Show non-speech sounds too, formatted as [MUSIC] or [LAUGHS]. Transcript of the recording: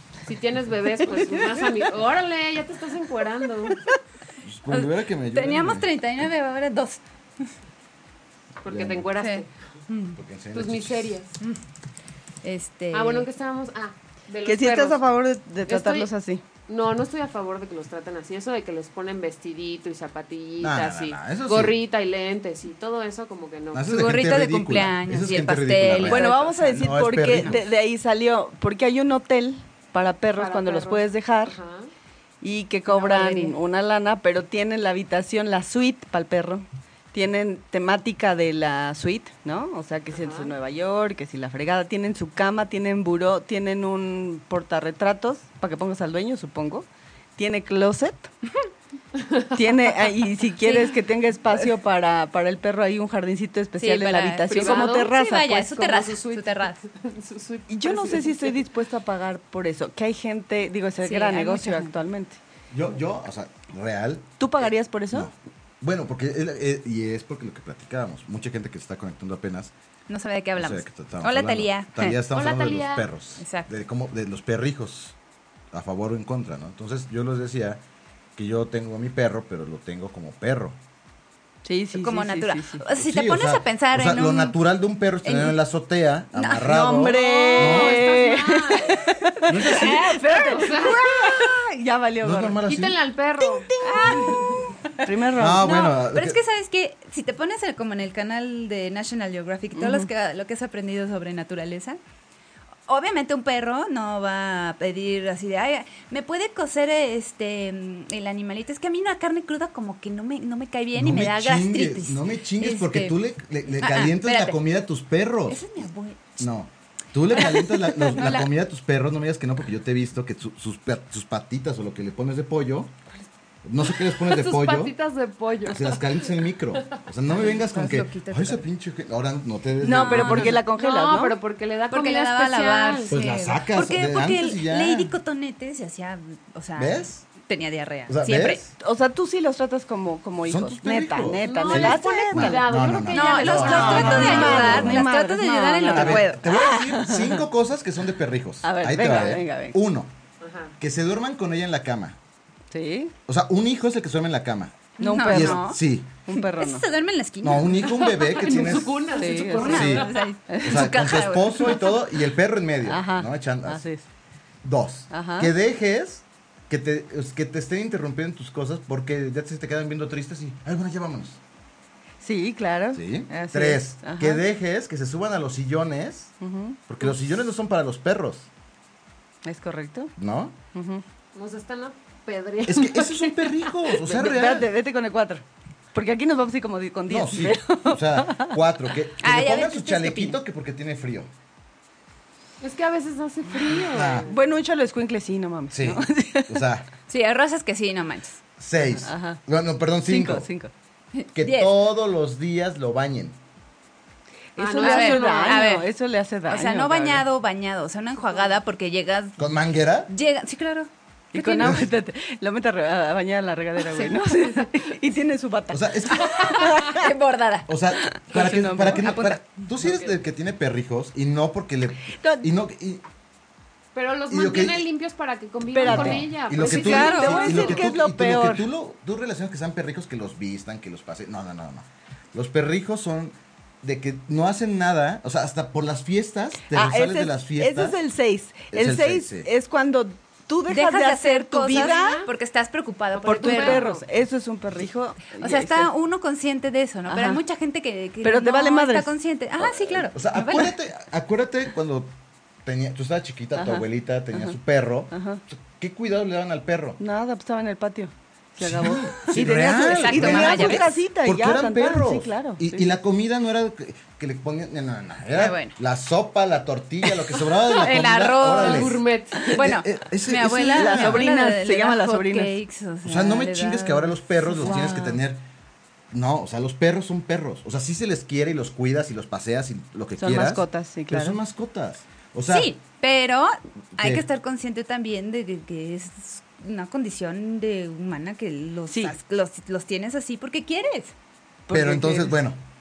Si tienes bebés, pues [LAUGHS] más a mi... Órale, ya te estás encuerando. perros? Pues, cuando hubiera que me ayuden, Teníamos me- 39, ahora dos. Porque Ya te no. encueraste. Sí. Porque enseñan Tus las chichis. miserias. Este, Ah, bueno, que estábamos. Ah, de los Que si perros. estás a favor de, de Yo tratarlos estoy- así. No, no estoy a favor de que los traten así. Eso de que les ponen vestidito y zapatillitas No, no, y no, no, eso sí. gorrita y lentes y todo eso, como que no. No, eso es Su gente gorrito de ridícula. cumpleaños Eso es y el gente pastel. ridícula, la Bueno, neta. vamos a decir No, es por qué perrísimo. de, de ahí salió. Porque hay un hotel para perros Para cuando los perros. puedes dejar Ajá. y que guardería. cobran una lana, pero tienen la habitación, la suite para el perro. Tienen temática de la suite, ¿no? O sea, que si es Ajá. en Nueva York, que si la fregada. Tienen su cama, tienen buró, tienen un portarretratos para que pongas al dueño, supongo. Tiene closet. tiene ah, Y si quieres que tenga espacio para, para el perro, hay un jardincito sí, especial en la para habitación, privado. como terraza. Sí, vaya, pues. su como terraza, su su, suite. terraza. [LAUGHS] Su suite Y yo no sé si estoy presidencial. dispuesta a pagar por eso. Que hay gente, digo, es el Sí, gran hay negocio mucha gente. actualmente. Yo, yo, o sea, real. ¿Tú pagarías por eso? no. Bueno, porque es la- eh, y es porque lo que platicábamos. Mucha gente que se está conectando apenas. No sabe de qué hablamos. no sé de qué estamos Hola, hablando. Talía. [LAUGHS] Talía estamos Hola, hablando Talía. de los perros. Exacto. De, cómo- de los perrijos. A favor o en contra, ¿no? Entonces yo les decía que yo tengo a mi perro, pero lo tengo como perro. Sí, sí. como sí, sí, natural. sí, sí. O sea, si te Sí, o pones sea, a pensar o sea, en lo un- [LAUGHS] natural de un perro es tenerlo en la azotea, amarrado. No, No, hombre. estás mal. Espérate. O sea, [LAUGHS] ya valió No es gorro. normal así. quítenle al perro. Primer round. Ah, No, bueno. pero es que sabes que si te pones el- como en el canal de National Geographic, todo los que, lo que has aprendido sobre naturaleza, obviamente un perro no va a pedir así de, ay, me puede coser este mm, el animalito. Es que a mí una carne cruda como que no me, no me cae bien no y me, da chingues, gastritis. No me chingues porque Este, tú le, le- le [LAUGHS] Ah, ah, calientas la espérate. comida a tus perros. Esa es mi abuela. No. Tú le calientas la, los- [LAUGHS] No, la la- comida a tus perros, no me digas que no, porque yo te he visto que su- sus, pa- sus patitas o lo que le pones de pollo, no sé qué les [LAUGHS] pones de Sus pollo, patitas de pollo. se las calientas en el micro. O sea, no me vengas con Estás que, loquita, ay, esa total. pinche... que-". Ahora no te des No, de- pero porque la congelas, no, ¿no? pero porque le da Porque comida le daba a especial. lavar. Pues la sacas Porque, de porque antes y ya. Lady Cotonete se hacía, o sea, ¿Ves? tenía diarrea. O sea, siempre. ¿ves? O sea, tú sí los tratas como, como Son hijos. tus Neta, perrijos. neta. No, le les das pones neta. cuidado. No, Yo no, creo que no. ella No, les los, los pone no, trato de no, no, ayudar, no, las no, trato de no, ayudar en no, lo que A ver, puedo. Te voy a decir cinco cosas que son de perrijos. A ver, Ahí venga, te va, ¿eh? venga, venga. Uno, Ajá. que se duerman con ella en la cama. Sí. O sea, un hijo es el que se duerme en la cama. No, un No. Y perro. es- No. sí. Un perro [LAUGHS] Ese no. se duerme en la esquina. No, un hijo, un [LAUGHS] bebé que En Pues, tienes... su cuna. Sí, en su sí. cuna. Sí. O sea, O en sea, su con su caja, güey. esposo y todo, y el perro en medio, Ajá. ¿no? Echando. Así es. Dos. Ajá. Que dejes que te, que te estén interrumpiendo tus cosas porque ya se te quedan viendo tristes y, ay, bueno, ya vámonos. Sí, claro. ¿Sí? Así Tres. es. Ajá. Que dejes que se suban a los sillones Ujú, porque los sillones no son para los perros, Es correcto. ¿no? Ujú. Nos están apedreando. Es que esos son perrijos, [LAUGHS] o sea, Ve- Vete, real. vete con el cuatro. Porque aquí nos vamos así como di- con diez. Ah, No, sí. O sea, cuatro. Que, que Ay, le a ver, pongan su ¿ustedes qué chalequito que porque tiene frío. [LAUGHS] Es que a veces hace frío. Ah, [LAUGHS] Bueno, un chalo escuincle sí, no mames. [LAUGHS] Sí. ¿no? O sea, Sí, hay rosas que sí, no manches. seis. Ajá. No, no, perdón, cinco. Cinco, cinco. Que Diez. todos los días lo bañen. Ah, Eso no, le a hace ver, no, a daño, ver. eso le hace daño. o sea, no Gabriel. bañado, bañado. O sea, una enjuagada porque llegas. ¿Con manguera? Llega, sí, claro. [LAUGHS] Y ¿Qué con pues tiene? agua, te- te- lo mete a, re- a bañar a la regadera, güey, [LAUGHS] ¿no? [LAUGHS] y tiene su bata. O sea, es que, Bordada. [LAUGHS] o sea, para su que, nombre. para que no, Apunta. para- tú sí eres del que tiene perrijos y no porque le No. y no y, Pero los Y lo que- mantiene limpios para que convivan Espérate. con ella. y lo pues que sí, tú claro. y- Te voy a y decir que es lo y peor. que tú lo, tú relacionas que sean perrijos que los vistan, que los pasen. No, no, no, no. Los perrijos son de que no hacen nada, o sea, hasta por las fiestas, te Ah, sales ese de es- las fiestas. Ese es el 6. Es El 6 el seis, sí. es cuando tú dejas, Dejas de hacer tu cosas vida porque estás preocupado por por, tu tus perro. perros. Eso es un perrijo. O sea, y- está uno consciente de eso, ¿no? Pero Ajá. hay mucha gente que, que Pero te no vale madres. está consciente. Ah, sí, claro. O sea, Me vale. acuérdate, acuérdate cuando tenía, tú estabas chiquita, tu Ajá. abuelita tenía su perro. Ajá. ¿Qué cuidado le daban al perro? Nada, pues estaba en el patio. Se acabó. Sí, y tenía su, real. y Exacto, tenía mamá, ya su ves. casita. y Porque ya, eran tan, tan. perros. Sí, claro. Y, sí. y la comida no era que, que le ponían. No, no, no. Era Ah, bueno. la sopa, la tortilla, lo que sobraba [LAUGHS] de la El comida. arroz. órale. Gourmet. Bueno, Eh, eh, ese- mi ese- abuela. la mi abuela sobrina, le- se le llama da la hot sobrina. cakes, O sea, no me le chingues da- que ahora los perros los tienes que Wow. tener. No, o sea, los perros son perros. O sea, sí se les quiere y los cuidas y los paseas y lo que Son quieras. mascotas, sí, Pero claro. son mascotas. O sea, sí, pero hay ¿Qué? que estar consciente también de que, que es una condición de humana que los, Sí. as- los, los tienes así porque quieres. Porque pero entonces, quieres. bueno,